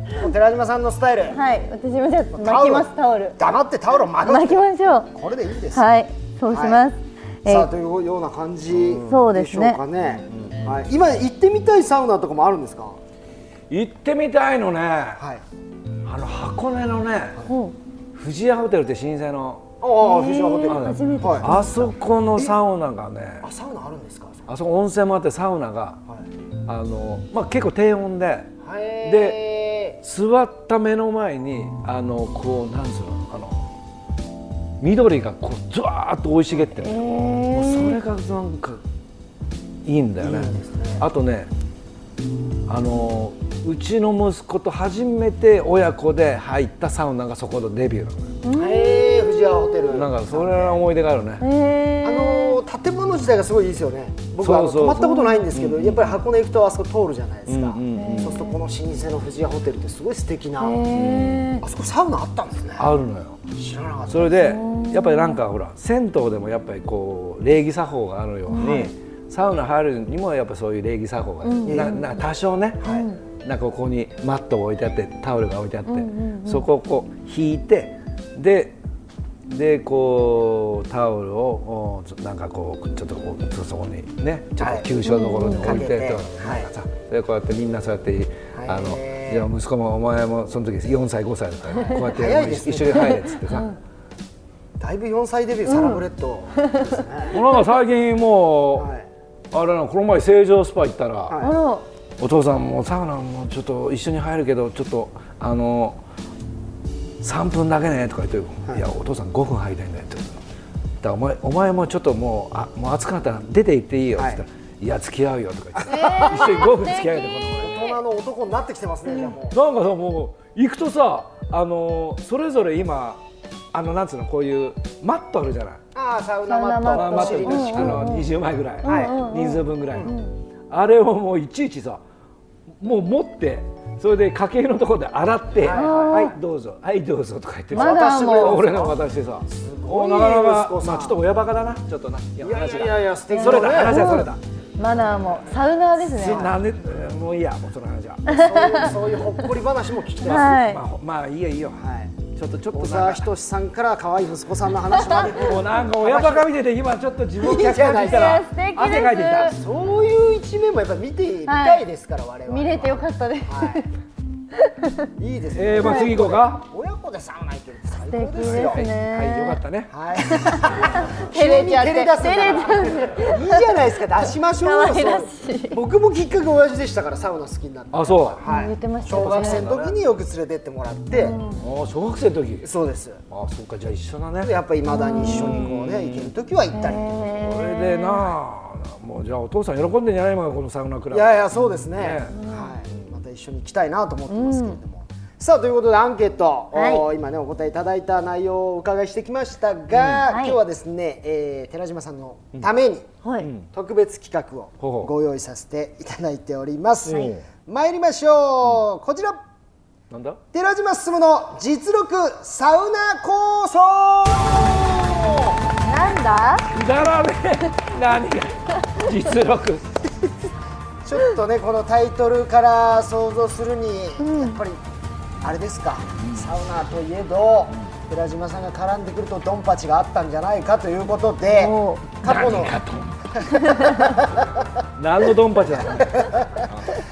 えもう寺島さんのスタイルはい私もじゃあ巻きますタオル黙ってタオルを巻く巻きましょうこれでいいですよ、はいそうしますえさあーというような感じそうででしすょねうかね、はい、今行ってみたいサウナとかもあるんですか行ってみたいのね、はいあの箱根のねほ富士屋ホテルって新鮮のああ藤山ホテル、あの初めて知っはい、あそこのサウナがねあサウナあるんですかあそこ温泉もあってサウナがあの、まあ、結構低温ではいでで座った目の前にあのこうなんつうのあの緑がこうずわーっと生い茂ってる、もうそれがなんかいいんだよねあとねあのうちの息子と初めて親子で入ったサウナがそこのデビューなのよへえ藤山ホテルなんかそれは思い出があるねえーあのー建物自体がすごいいいですよね僕はあのそうそう泊まったことないんですけどやっぱり箱根行くとあそこ通るじゃないですか、うんうんそうするとこの老舗の藤屋ホテルってすごい素敵な、へあそこサウナあったんですねあるのよ知らなかったそれでやっぱりなんかほら銭湯でもやっぱりこう礼儀作法があるように、サウナ入るにもやっぱそういう礼儀作法が、なな多少ね、なんかここにマットを置いてあってタオルが置いてあって、そこをこう引いてででこうタオルをおちょなんかこうちょっとこうそこにねちょっと急所のところに置いて,、はいとはいなんかさでこうやってみんなそうやって、はいあのじゃあ息子もお前もその時4歳5歳だったから、こうやって早いですね一緒に入れっつってさ。だいぶ4歳デビューサラブレッドですね、なんか最近もう、はいあれなのこの前成城スパ行ったら、はいあらお父さんもうサウナもちょっと一緒に入るけどちょっとあの3分だけねとか言って、い、やお父さん5分入りたいんだよって言うだからお前お前もちょっともうあもう暑くなったら出て行っていいよって言ったら、い、や付き合うよとか言って、一緒に5分付き合えてこの大前人の男になってきてますね、じゃあもうなんかさもう行くとさあのそれぞれ今あのなんつうのこういうマットあるじゃないああサウナマサウまあットマおット尻にとあ敷の20枚ぐらい、はい人数分ぐらいの、あれをもういちいちさもう持ってそれで家計のところで洗って「ははいい、はいどうぞはいどうぞ」とか言ってマナーも俺の渡してさごいおなかな息子かさんまあちょっと親バカだなちょっとないやい話やがいやいや素敵それだだ話ねはそれだ、マナーもサウナーですねそなんでもういいやもうその話は、まそういうそういうほっこり話も聞きたいですねはいあ、ほまあいいよいいよちょっとちょっと小沢なんか仁志さんから可愛い息子さんの話までもうなんか親バカ見てて今ちょっと自分を客観視したいらや素敵です汗かいてきたそういう一面もやっぱ見てみたいですから、我々は見れてよかったです、はい、いいですね、えーまあ次行こうか親子でサウナ行けるって最素高敵でですすよね、はいよかったねはい、照れちゃって急に照れ出すんだ照れちゃういいじゃないですか出しましょうよ可愛らしいそう僕もきっかけ親父でしたからサウナ好きになってあそうはい言ってましたね小学生の時によく連れてってもらって、あ小学生の時そうですあそっかじゃあ一緒だねでやっぱり未だに一緒にこうね行ける時は行ったり、それでなあもうじゃあお父さん喜んでんじゃないのかこのサウナクラいブやいやそうですねねはい、また一緒に行きたいなと思ってますけれども、さあということでアンケート、はいおー今ねお答えいただいた内容をお伺いしてきましたが、うんは今い日はですね、えー寺島さんのために、はい、特別企画ほうほをうご用意させていただいております、はい参りましょう、こちらなんだ寺島進の実力サウナ構想なんだくだらねえ何が実力ちょっとねこのタイトルから想像するに、やっぱりあれですか、サウナーといえど、寺島さんが絡んでくるとドンパチがあったんじゃないかということでおう過去の何がと何のドンパチだろう